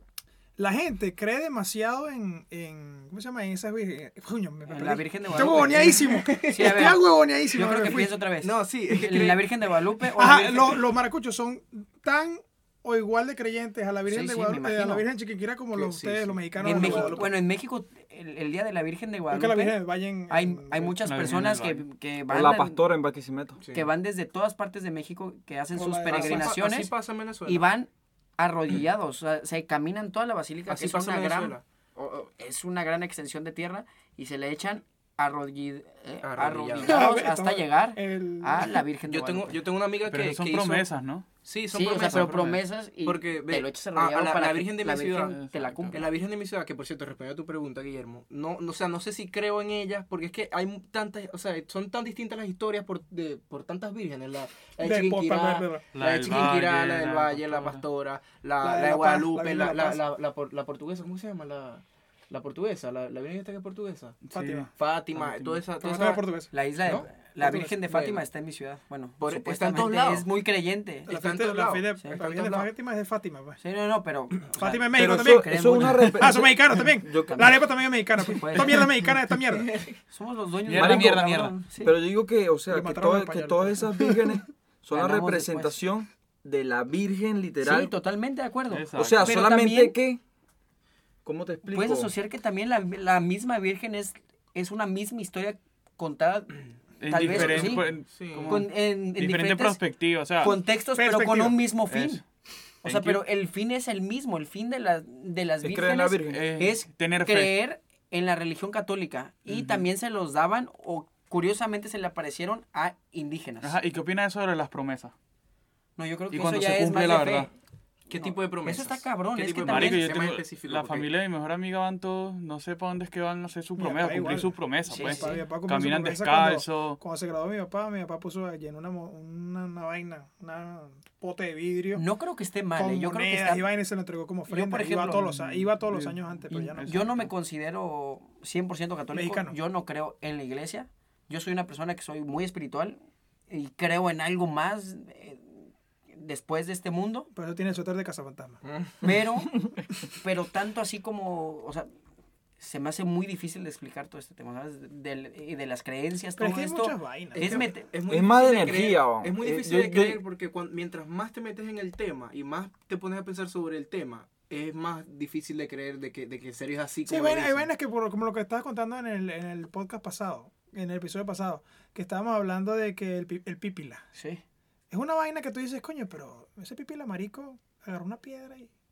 la gente cree demasiado en, en ¿cómo se llama? En esas virgen. eh, Coño, me En la perdí. Virgen de Estoy Guadalupe. huevoneadísimo. Sí, a ver, Estoy huevoneadísimo. Yo creo me que fui. pienso otra vez. No, sí, es que ¿La Virgen de Guadalupe o la Ajá, Virgen- lo- los maracuchos son tan o igual de creyentes a la Virgen Sí, de sí, me Guadalupe, a la imagino. Virgen Chiquinquirá como los, Sí, sí, ustedes, sí. los mexicanos. a en la México, Guadalupe. bueno, en México el, el día de la Virgen de Creo que la Virgen Guadalupe del Valle en- hay, en- hay muchas La Virgen personas del que, que O van la en- pastora en Barquisimeto. Sí. que van desde todas partes de México que hacen O sus la de- Así pa- peregrinaciones Así pasa en Venezuela. y van arrodillados, o sea, se caminan toda la basílica que Así es pasa una en gran Venezuela. O- o- es una gran extensión de tierra y se le echan arrodillid- eh, Arrodillados. arrodillados Ah, hasta estamos- llegar el- a la Virgen de Yo tengo, Guadalupe. yo tengo una amiga Pero que, esas son que hizo- promesas, ¿no? Sí, son sí, o sea, promesas. pero son promesas. promesas y Porque, ve, te lo echas a- a arrodillado la- para la que Virgen de la mi Virgen ciudad. te la Exacto. cumpla. En la Virgen de mi ciudad, que por cierto, respondiendo a tu pregunta, Guillermo, no, no, o sea, no sé si creo en ellas, porque es que hay mu- tantas, o sea, son tan distintas las historias por, de, por tantas vírgenes, la, la De de Popa, Chiquinquirá, verdad, verdad. la de del Chiquinquirá, Valle, la del Valle, la Pastora, La la, de la La de Paz, Guadalupe, la la, Virgen de La la, Paz. la, la por- la portuguesa, ¿cómo se llama? La, la portuguesa, la, la Virgen esta que es portuguesa. Sí. Fátima. Fátima, Fátima. toda esa... toda Fátima esa- portuguesa. La isla de ¿No? La tú ves? Virgen de Fátima Bueno. está en mi ciudad. Bueno, Por- está en todos supuestamente lados. es muy creyente. La Está en fe de- todos la fe de lados, sí, la está en Virgen de todos Fátima es de Fátima, pues. Sí, no, no, pero. o sea, Fátima es Pero México eso, también. creen eso es una mucho. respe- Ah, son mexicanos también. Yo- La arepa también es mexicana. pues. Sí, pues. Esta mierda es mexicana, esta mierda. Somos los dueños Mierda, del mundo, mierda, cabrón, sí. Pero yo digo que, o sea, Le que, mataron todas- al que payaso. todas esas vírgenes son la Ganamos representación de la Virgen Sí, literal. totalmente de acuerdo. Exacto. o sea, Pero solamente también- que... ¿Cómo te explico? Puedes asociar que también la, la misma Virgen es, es una misma historia contada En Tal vez, diferente, pues, sí. en- Sí. como con- en, en diferente diferentes perspectiva, o sea, contextos, pero con Perspectiva. un mismo fin. Eso. O sea, Thank you. pero el fin es el mismo. El fin de, la- de las Es vírgenes creer en la Virgen. eh, es tener fe. creer en la religión católica. Y también se los daban o curiosamente se le aparecieron a indígenas. Ajá, ¿y qué opinas de eso de las promesas? No, yo creo Y que eso cuando ya se es más cumple la de fe. verdad. ¿Qué No, tipo de eso promesas? está cabrón, ¿Qué es tipo que de también- Marico, También yo promesas? Sé tengo- más específico, la porque- familia de mi mejor amiga van todos, no sé para dónde es que van a hacer su Mi promesa, papá cumplir igual. su promesa, Sí, pues. sí. Mi papá cumplió su Caminan promesa cuando- descalzo. Cuando se graduó mi papá, mi papá puso llenó una, mo- una, una vaina, una pote de vidrio. No creo que esté mal. con eh, Yo creo que monedas está y vaina y se lo entregó como ofrenda. por iba, ejemplo, todos los, a- iba todos los mm, años antes, pero ya no. Exacto. Yo no me considero 100% católico. Mexicano. Yo no creo en la iglesia. Yo soy una persona que soy muy espiritual y creo en algo más eh, después de este mundo. Por eso tiene el suéter de cazafantasma. Mm. Pero, pero tanto así como, o sea, se me hace muy difícil de explicar todo este tema, ¿sabes? Del- y de las creencias, Pero es todo que hay esto. muchas vainas. es que mete- muy es más de difícil creer- energía, vamos. Es muy Eh, difícil yo- de yo- creer porque cuan- mientras más te metes en el tema y más te pones a pensar sobre el tema, es más difícil de creer de que, de que en serio es Sí, así. como hay vainas, hay dicen. vainas que, por, como lo que estabas contando en el, en el podcast pasado, en el episodio pasado, que estábamos hablando de que el, pi- el pipila. Sí. Es una vaina que tú dices, coño, pero ese pipila marico agarró una piedra y.